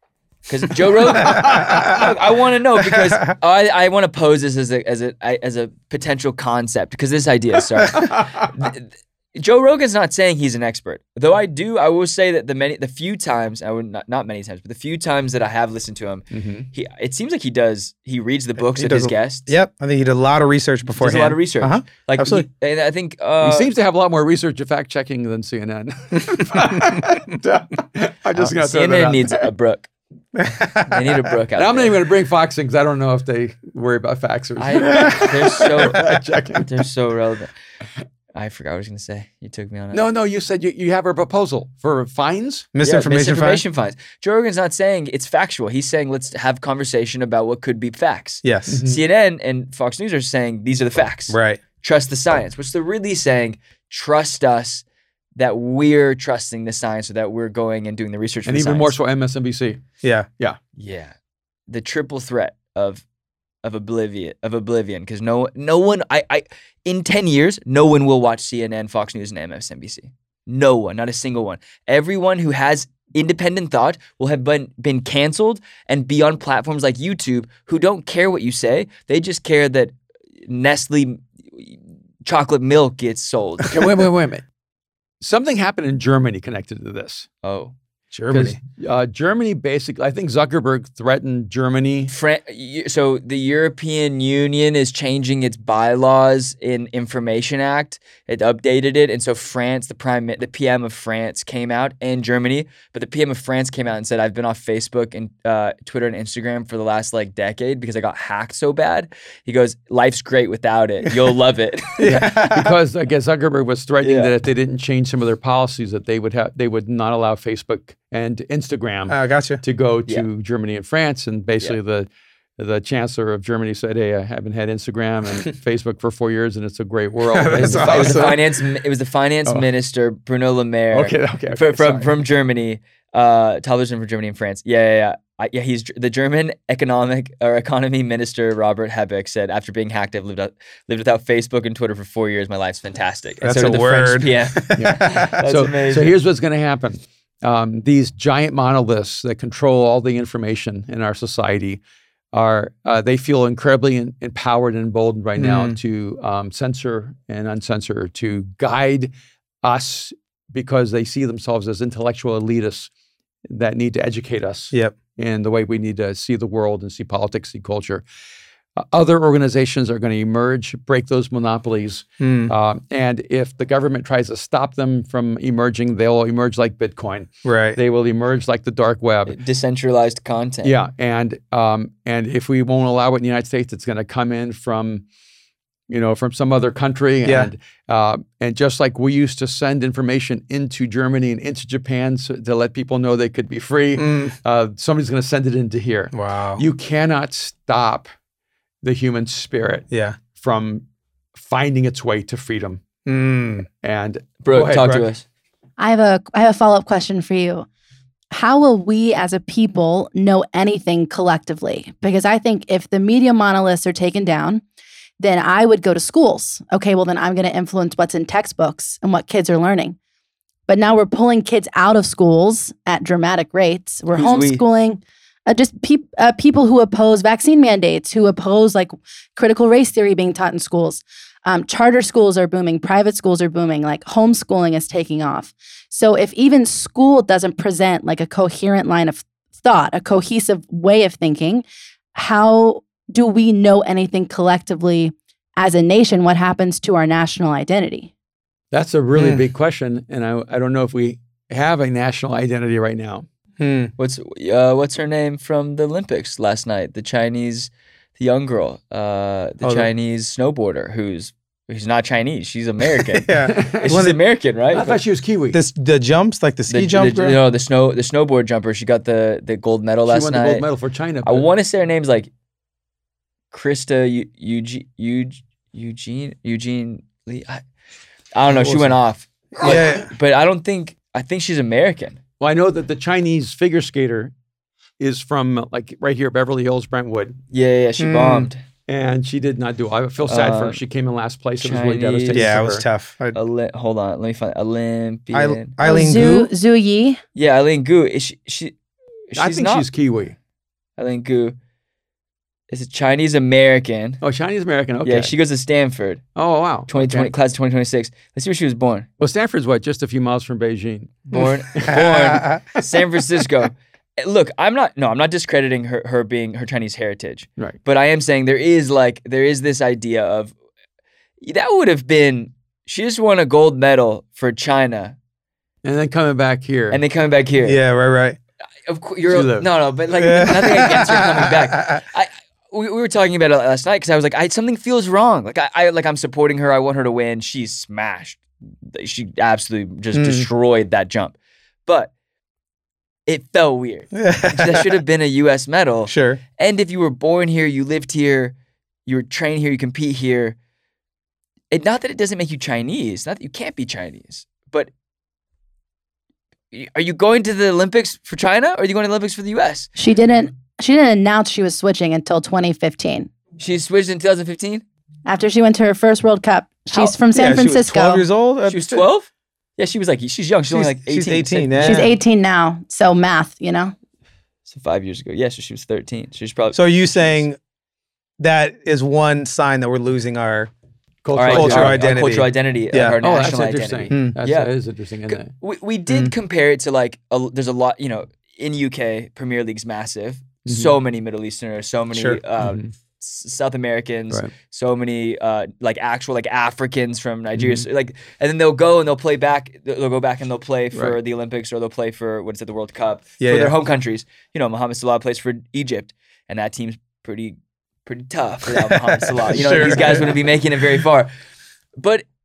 Because Joe Rogan, Look, I want to know because I, I want to pose this as a as a I- as a potential concept because this idea, sorry, Th- th- Joe Rogan's not saying he's an expert, though. I do. I will say that the many the few times I would not not many times, but the few times that I have listened to him, Mhm. he it seems like he does. He reads the books he of does his a- guests. Yep. I think he did a lot of research Does beforehand. a lot of research. Uh-huh. Like he- Absolutely. and I think uh, he seems to have a lot more research of fact checking than CNN. uh, Uh, I'm just going to throw that CNN out. needs a Brooke. They need a Brooke out. and I'm not there. even going to bring Fox in because I don't know if they worry about facts or I, they're so fact checking. They're so relevant. I forgot what I was gonna say. You took me on. a- No, no, you said you, you have a proposal for fines. Yeah, misinformation. fine. misinformation fines. Joe Rogan's not saying it's factual. He's saying let's have conversation about what could be facts. Mm. Yes. CNN and Fox News are saying these are the facts. Right. Trust the science, which they're really saying trust us that we're trusting the science or that we're going and doing the research. for and the even more science. so MSNBC. Yeah. Yeah, the triple threat of of oblivion of oblivion because no no one I I in ten years no one will watch CNN, Fox News, and MSNBC. No one, not a single one. Everyone who has independent thought will have been been canceled and be on platforms like YouTube who don't care what you say. They just care that Nestle chocolate milk gets sold. Okay, wait, wait, wait a minute. Something happened in Germany connected to this. oh, 'Cause, Uh, Germany basically, I think Zuckerberg threatened Germany. Fran- y- so the European Union is changing its bylaws in Information Act. It updated it, and so France, the prime, mi- the PM of France, came out and Germany, but the PM of France came out and said, "I've been off Facebook and uh, Twitter and Instagram for the last like decade because I got hacked so bad." He goes, "Life's great without it. You'll love it." because I guess Zuckerberg was threatening Yeah. that if they didn't change some of their policies, that they would have they would not allow Facebook and Instagram Uh, gotcha. to go yeah. to Germany and France. And basically, the the chancellor of Germany said, "Hey, I haven't had Instagram and Facebook for four years, and it's a great world." It was, That's the, fi- it was the awesome. finance. mi- It was the finance Oh. minister Bruno Le Maire. okay, okay, okay, Fr- from sorry. from Germany, uh, television from Germany and France. Yeah, yeah, yeah. I, yeah, he's Ge- the German economic or economy minister Robert Habeck said after being hacked, I've lived out, lived without Facebook and Twitter for four years. My life's fantastic. And That's so did a the French word. PM. That's so, amazing. So here's what's going to happen. Um, these giant monoliths that control all the information in our society are uh, they feel incredibly en- empowered and emboldened right now Mm. to um, censor and uncensor, to guide us because they see themselves as intellectual elitists that need to educate us Yep. in the way we need to see the world and see politics, see culture. Uh, Other organizations are going to emerge, break those monopolies, Hmm. um, and if the government tries to stop them from emerging, they'll emerge like Bitcoin. Right. They will emerge like the dark web. Decentralized content. Yeah, and um, and if we won't allow it in the United States, it's going to come in from, you know, from some other country. Yeah. And uh, and just like we used to send information into Germany and into Japan so, to let people know they could be free, Hmm. uh, somebody's going to send it into here. Wow. You cannot stop the human spirit yeah. from finding its way to freedom. Hmm. And bro, Go ahead, talk to Brooke. us. I have a I have a follow up question for you. How will we as a people know anything collectively? Because I think if the media monoliths are taken down, then I would go to schools. Okay, well then I'm going to influence what's in textbooks and what kids are learning. But now we're pulling kids out of schools at dramatic rates. We're Who's we? homeschooling. Uh, just peop uh, people who oppose vaccine mandates, who oppose like critical race theory being taught in schools. Um, charter schools are booming. Private schools are booming. Like homeschooling is taking off. So if even school doesn't present like a coherent line of thought, a cohesive way of thinking, how do we know anything collectively as a nation what happens to our national identity? That's a really Hmm. big question, and I, I don't know if we have a national identity right now. Hmm. What's uh, what's her name from the Olympics last night? The Chinese, the young girl, uh, the Oh, the- Chinese snowboarder who's who's not Chinese. She's American. Yeah. She's One of the- American, right? I thought she was Kiwi. This the jumps like the the, ski jump. the, girl? you know, the snow the snowboard jumper. She got the the gold medal she last won night. the gold medal for China. I but- want to say her name's like Krista Eu- Eugene Eugene Eugene, Eugene Lee. I, I don't know. What She was went it? off, Like, yeah. but I don't think I think she's American. Well, I know that the Chinese figure skater is from like right here, Beverly Hills, Brentwood, Yeah, yeah, yeah, she Mm. bombed. and she did not do. I feel sad for Uh, her. She came in last place. It was really Chinese- devastating. Yeah, for it was her. tough. I, Oli- hold on, let me find I, Olympian. Eileen Zhu, Gu. Zhu Yi. yeah, Eileen Gu. Is she? she I think not, she's Kiwi. Eileen Gu. Is a Chinese American. Oh, Chinese American. Okay. Yeah, she goes to Stanford. oh wow. 2020 Okay. class of 2026. Let's see where she was born. Well, Stanford's what? Just a few miles from Beijing. Born born San Francisco. Eh, Look, I'm not no, I'm not discrediting her her being her Chinese heritage. Right. But I am saying there is like there is this idea of eh, that would have been she just won a gold medal for China And then coming back here. and then coming back here. Yeah, right, right. Of course you're She no lived. no, but like nothing against her coming back. We, we were talking about it last night because I was like, I something feels wrong. Like I, I like I'm supporting her. I want her to win. She smashed. She absolutely just Hmm. Mm. destroyed that jump. But it felt weird. that should have been a U.S. medal. Sure. And if you were born here, you lived here, you were trained here, you compete here. It, not that it doesn't make you Chinese, not that you can't be Chinese, but y- are you going to the Olympics for China or are you going to the Olympics for the U.S.? She didn't she didn't announce she was switching until 2015. She switched in 2015. After she went to her first World Cup. She's How- from Yeah, she San was Francisco. Twelve years old. She was 12. Yeah, she was like she's young. She's, only like 18. Uh, She's eighteen. So, Yeah. She's 18 now, so math, you know. so five years ago. Yeah, so she was 13. She's probably So are you saying that is one sign that we're losing our? Cultural right, identity. cultural our- our identity. uh, Cultural identity. like Yeah. Our Oh, national that's identity. Hmm. interesting. identity. That's, Yeah. That is interesting. Isn't C- it? We, we did Mm. compare it to like a, there's a lot you know in UK Premier League's massive Mm-hmm. so many Middle Easterners so many Sure. uh, Mhm. S- South Americans Right. so many uh, like actual like Africans from Nigeria Mm-hmm. so, like and then they'll go and they'll play back they'll they'll go back and they'll play for Right. the Olympics or they'll play for what is it the World Cup Yeah, for their yeah. home countries you know Mohamed Salah plays for Egypt and that team's pretty pretty tough without Mohamed Salah you know Sure. these guys wouldn't be making it very far but